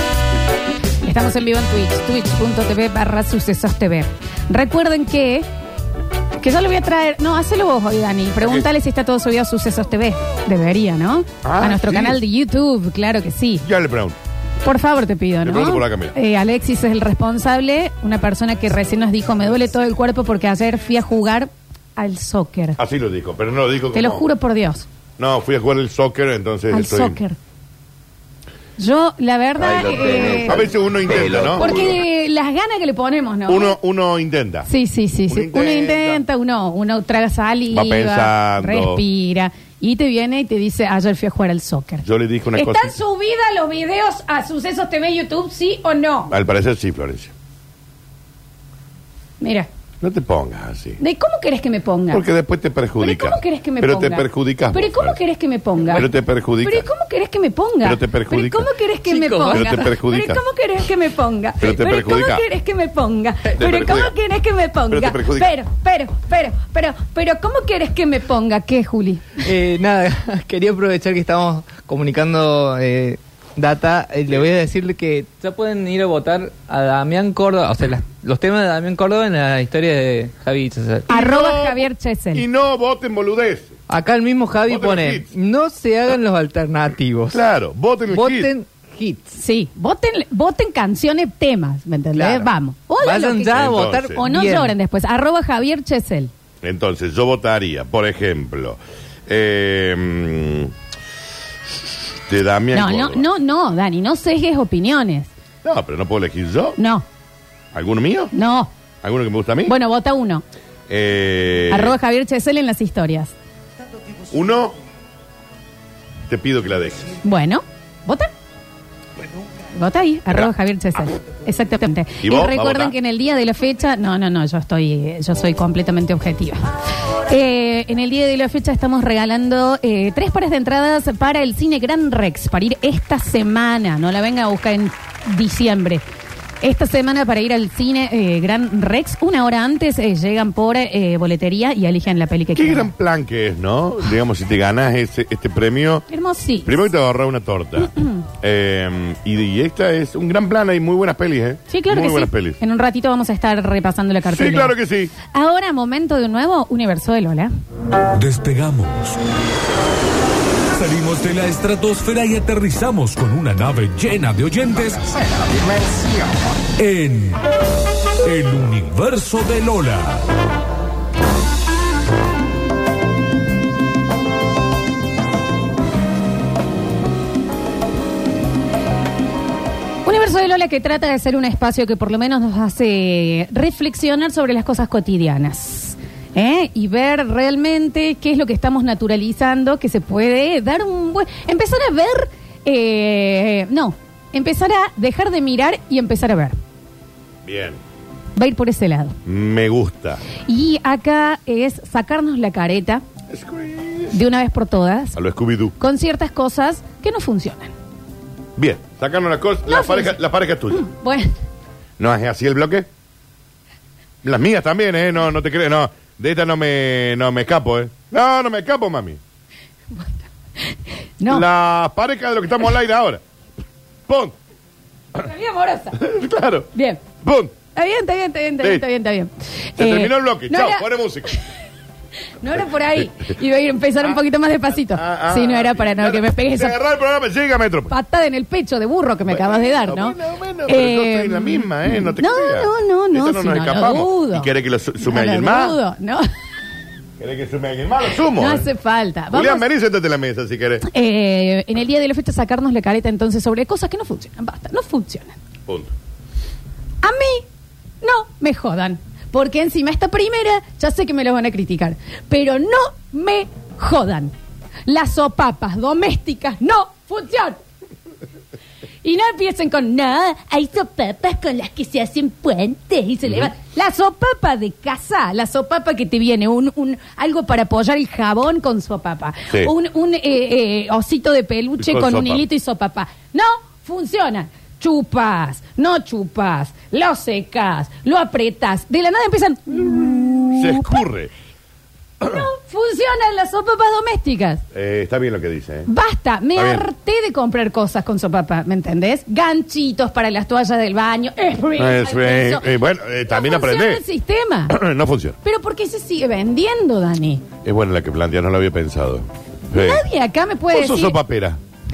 Estamos en vivo en Twitch, twitch.tv barra sucesos TV. Recuerden que. Que yo le voy a traer. No, hacelo vos hoy, Dani. Pregúntale si está todo subido a Sucesos TV. Debería, ¿no? Ah, a nuestro sí. canal de YouTube, claro que sí. Ya le pregunto. Por favor, te pido, Le ¿no? pregunto por acá, mira. Eh, Alexis es el responsable, una persona que recién nos dijo, me duele todo el cuerpo porque ayer fui a jugar al soccer. Así lo dijo, pero Ah, no lo dijo Te lo como- juro por Dios, No, fui a jugar el soccer, entonces al estoy- soccer. Yo, la verdad, Ahí lo eh, tenés. A veces uno intenta, ¿no? porque las ganas que le ponemos, ¿no? Uno, uno intenta. Sí, sí, sí. sí. Uno Uno intenta. intenta, uno, uno traga saliva, Va pensando. respira. Y te viene y te dice, ayer fui a jugar al soccer. Yo le dije una ¿Están cosa. subidas los videos a Sucesos TV YouTube, sí o no? Al parecer sí, Florencia. Mira, No te pongas así. ¿de cómo querés que me ponga? Porque después te perjudica. ¿Pero cómo querés que me Pero ponga? te perjudicas. ¿Pero vos, cómo Florencia. querés que me ponga? Pero te perjudicas. ¿Pero cómo querés que me ponga? Pero te perjudica. ¿Pero cómo querés que me Chicos. ponga? Pero te perjudica. ¿Pero cómo querés que me ponga? Pero te perjudica. cómo querés que me ponga? ¿Pero perjudica. cómo querés que me ponga? Pero te perjudica. Pero, pero, pero, pero, pero, ¿cómo querés que me ponga? ¿Qué, Juli? Eh, nada, quería aprovechar que estamos comunicando eh, data. Eh, le voy a decirle que ya pueden ir a votar a Damián Córdoba, o sea, las- los temas de Damián Córdoba en la historia de Javi Chesel. Y Arroba no- Javier Chesel. Y no voten boludez. Acá el mismo Javi Voten los pone, hits. no se hagan los alternativos. Claro, voten el hit. voten hits. Sí, voten, voten canciones, temas, ¿me entendés? Claro. Vamos. O de lo Vayan que ya a sea. votar. Entonces. O no bien. lloren después. Arroba Javier Chesel. Entonces, yo votaría, por ejemplo, eh, de Damián. No, no, Córdoba. no, no, Dani, no sesgues opiniones. No, pero no puedo elegir yo. No, ¿Alguno mío? no. ¿Alguno que me gusta a mí? Bueno, vota uno. Eh, Arroba Javier Chesel en las historias. Uno, te pido que la dejes. Bueno, vota. Vota ahí, arroba Javier Chesel. Exactamente. ¿Y vos? ¿Va a recuerden votar? que en el día de la fecha, no, no, no, yo estoy, eh, yo soy completamente objetiva. Eh, en el día de la fecha estamos regalando eh, tres pares de entradas para el cine Gran Rex, para ir esta semana, no la venga a buscar en diciembre. Esta semana para ir al cine eh, Gran Rex, una hora antes eh, llegan por eh, boletería y eligen la peli que Qué quieran. gran plan que es, ¿no? Digamos, si te ganás ese- este premio, Hermoso, sí. primero que te agarrar una torta. Eh, y, y esta es un gran plan, hay muy buenas pelis, ¿eh? Sí, claro muy que buenas sí. pelis. En un ratito vamos a estar repasando la cartelera. Sí, claro que sí. Ahora, momento de un nuevo universo de Lola. Despegamos. Salimos de la estratosfera y aterrizamos con una nave llena de oyentes en el universo de Lola. Universo de Lola que trata de ser un espacio que por lo menos nos hace reflexionar sobre las cosas cotidianas. ¿eh? Y ver realmente qué es lo que estamos naturalizando, que se puede dar un buen... Empezar a ver... eh, no, empezar a dejar de mirar y empezar a ver. Bien, Va a ir por ese lado. me gusta. Y acá es sacarnos la careta de una vez por todas A lo Scooby-Doo. con ciertas cosas que no funcionan. Bien, sacaron una cosa, la, No, pareja, sí. la pareja es tuya. Mm, Bueno, ¿No es así el bloque? Las mías también, ¿eh? No, no te crees, no. De esta no me, no me escapo, ¿eh? No, no me escapo, mami. no. Las parejas de lo que estamos al aire ahora. ¡Pum! Salí amorosa. claro. Bien. ¡Pum! Está bien, está bien, está bien, está Sí. bien, está bien, está bien. Se Eh, terminó el bloque. No Chao, era, pone música. no era por ahí. Iba a ir a empezar un poquito más despacito. Ah, ah, si no era ah, para no, claro. que me pegues Se esa agarró el programa, llega Metro. patada en el pecho de burro que me acabas de dar, ¿no? Bueno, bueno, pero yo estoy en la misma, ¿eh? No te no, creas. no, no, no, Esto si nos no lo escapamos. dudo. ¿Y quiere que lo su- sume No lo alguien más? dudo, No, ¿Querés que sume a alguien más? Lo sumo. no ¿eh? hace falta. Julián, Vamos, vení, sentate en la mesa si querés. eh, en el día de la fecha sacarnos la careta entonces sobre cosas que no funcionan. Basta, no funcionan. Punto. A mí no me jodan. Porque encima esta primera ya sé que me lo van a criticar. Pero no me jodan. Las sopapas domésticas no funcionan. Y no empiecen con, no, hay sopapas con las que se hacen puentes y se le La sopapa de casa, la sopapa que te viene, un, un algo para apoyar el jabón con sopapa. Sí. Un, un eh, eh, osito de peluche Con con, un sopapa. hilito y sopapa. No funciona. Chupas, no chupas, lo secas, lo apretas. De la nada empiezan. Se escurre. No Funcionan las sopapas domésticas. Eh, está bien lo que dice. ¿eh? Basta, me Está bien. harté de comprar cosas con sopapa, ¿me entendés? Ganchitos para las toallas del baño, spray, Eh, al spray, piso. eh, bueno, eh, también no funciona aprendés. el sistema. ¿eh? no funciona. Pero ¿por qué se sigue vendiendo, Dani? Es buena la que plantea, no lo había pensado. Sí. Nadie acá me puede Vos sos decir. sopapera.